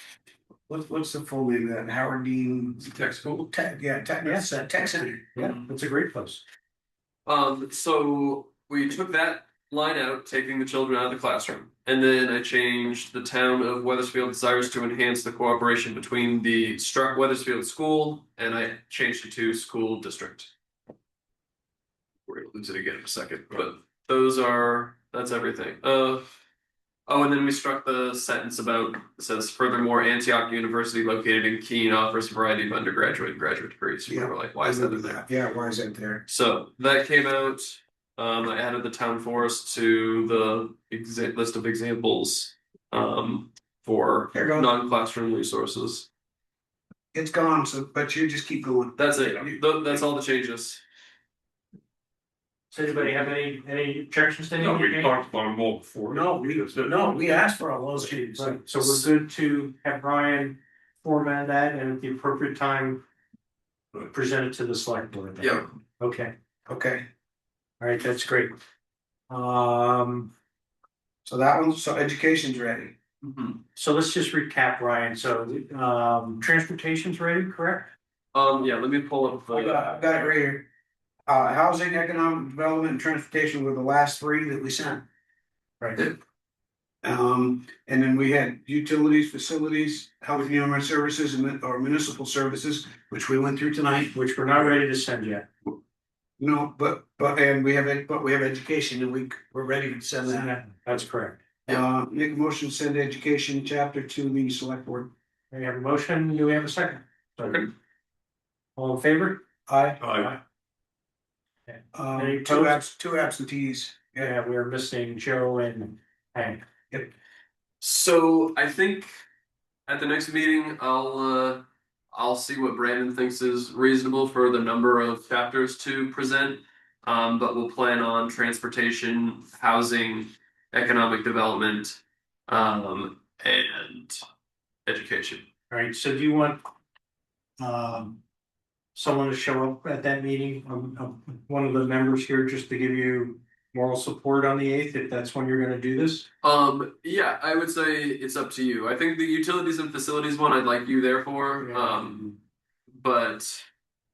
What's, what's the full name of that? Howard Dean? Tech school? Tech, yeah, tech, Yes. uh, tech center. Yeah, that's a great place. Um, so we took that line out, taking the children out of the classroom. And then I changed the town of Weathersfield desires to enhance the cooperation between the Struck Weathersfield School and I changed it to school district. We're gonna lose it again in a second, but those are, that's everything. Uh, oh, and then we struck the sentence about, it says furthermore, Antioch University located in Keene offers a variety of undergraduate and graduate degrees. We Yeah. were like, why is that in there? Yeah, why is that there? So that came out. Um, I added the town forest to the exa- list of examples um, for There goes, non-classroom resources. it's gone, so, but you just keep going. That's it. Th- that's all the changes. Does anybody have any, any objections to No, we anything? talked about them all before. No, we, That's it. no, we asked for all those changes. Right, so we're good to have Brian format that and at the appropriate time. Present it to the select board. then. Yeah. Okay, Okay, all right, that's great. Um. so that one, so education's ready. Mm-hmm. So let's just recap, Ryan. So um transportation's ready, correct? Um, yeah, let me pull up I the. got, I've got it right here. Uh, housing, economic development and transportation were the last three that we sent. Right. Um, and then we had utilities, facilities, health and human services and mun- or municipal services, which we went through tonight. Which we're not ready to send yet. No, but, but, and we have, ed- but we have education and we, we're ready to send that. That's correct. Uh, make a motion, to send education chapter to the select board. We have a motion. Do we have a second? Second. All in favor? Aye. I, Um, Any two opposed? abs, two absentees. Yeah, we're missing Joe and Hank. So I think at the next meeting, I'll uh, I'll see what Brandon thinks is reasonable for the number of chapters to present. Um, but we'll plan on transportation, housing, economic development, um, and education. All right, so do you want um someone to show up at that meeting, um, um, one of the members here, just to give you moral support on the eighth, if that's when you're gonna do this? Um, yeah, I would say it's up to you. I think the utilities and facilities one, I'd like you there for. Um, but